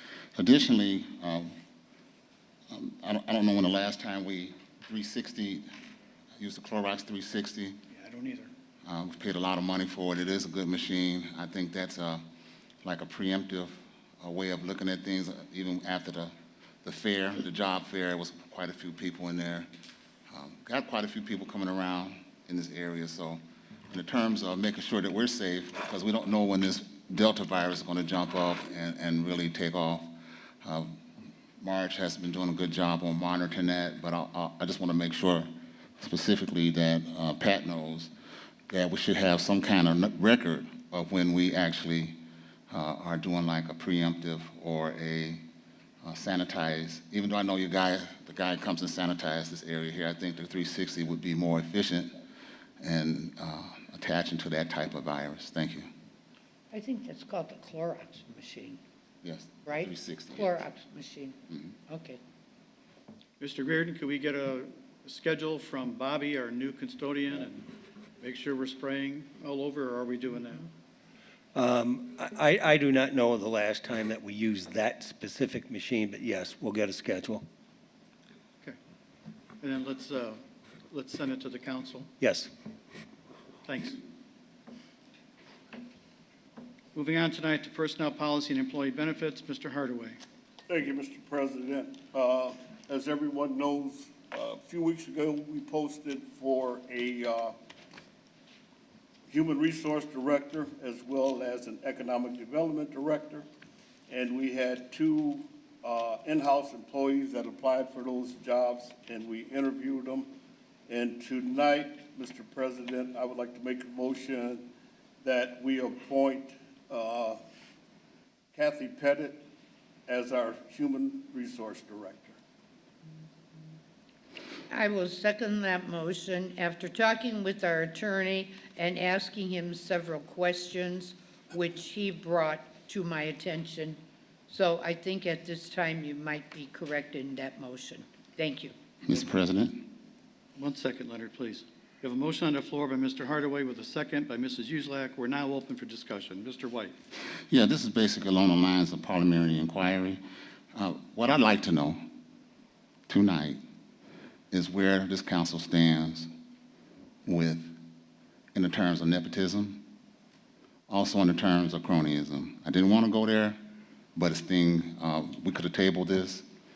Additionally, um, um, I don't, I don't know when the last time we 360, used the Clorox 360. yeah, I don't either. Uh, We've paid a lot of money for it. It is a good machine. I think that's uh, like a preemptive uh, way of looking at things, uh, even after the, the fair, the job fair, it was quite a few people in there. Um, Got quite a few people coming around in this area, so in the terms of making sure that we're safe, because we don't know when this Delta virus is going to jump off and, and really take off. uh, Marge has been doing a good job on monitoring that, but I- I, I just want to make sure specifically that uh, Pat knows that we should have some kind of n- record of when we actually uh, are doing like a preemptive or a uh, sanitized. Even though I know your guy, the guy comes and sanitizes this area here, I think the 360 would be more efficient and uh, attaching to that type of virus. Thank you. I think that's called the Clorox machine, Yes. right? 360. yes. Clorox machine. Okay. Mr. Reardon, could we get a schedule from Bobby, our new custodian, and make sure we're spraying all over, or are we doing that? Um, I, I do not know the last time that we used that specific machine, but yes, we'll get a schedule. Okay. And then let's, uh, let's send it to the council. Yes. Thanks. Moving on tonight to personnel policy and employee benefits, Mr. Hardaway. Thank you, Mr. President. Uh, As everyone knows, a few weeks ago, we posted for a uh, Human Resource Director as well as an Economic Development Director. And we had two uh, in-house employees that applied for those jobs, and we interviewed them. And tonight, Mr. President, I would like to make a motion that we appoint uh, Kathy Pettit as our Human Resource Director. I will second that motion. After talking with our attorney and asking him several questions, which he brought to my attention, so I think at this time you might be correct in that motion. Thank you. Mr. President. One second, Leonard, please. We have a motion on the floor by Mr. Hardaway with a second by Mrs. Uselak. We're now open for discussion. Mr. White. Yeah, this is basically along the lines of parliamentary inquiry. Uh, What I'd like to know tonight is where this council stands with, in the terms of nepotism, also in the terms of cronyism. I didn't want to go there, but it's thing, uh, we could have tabled this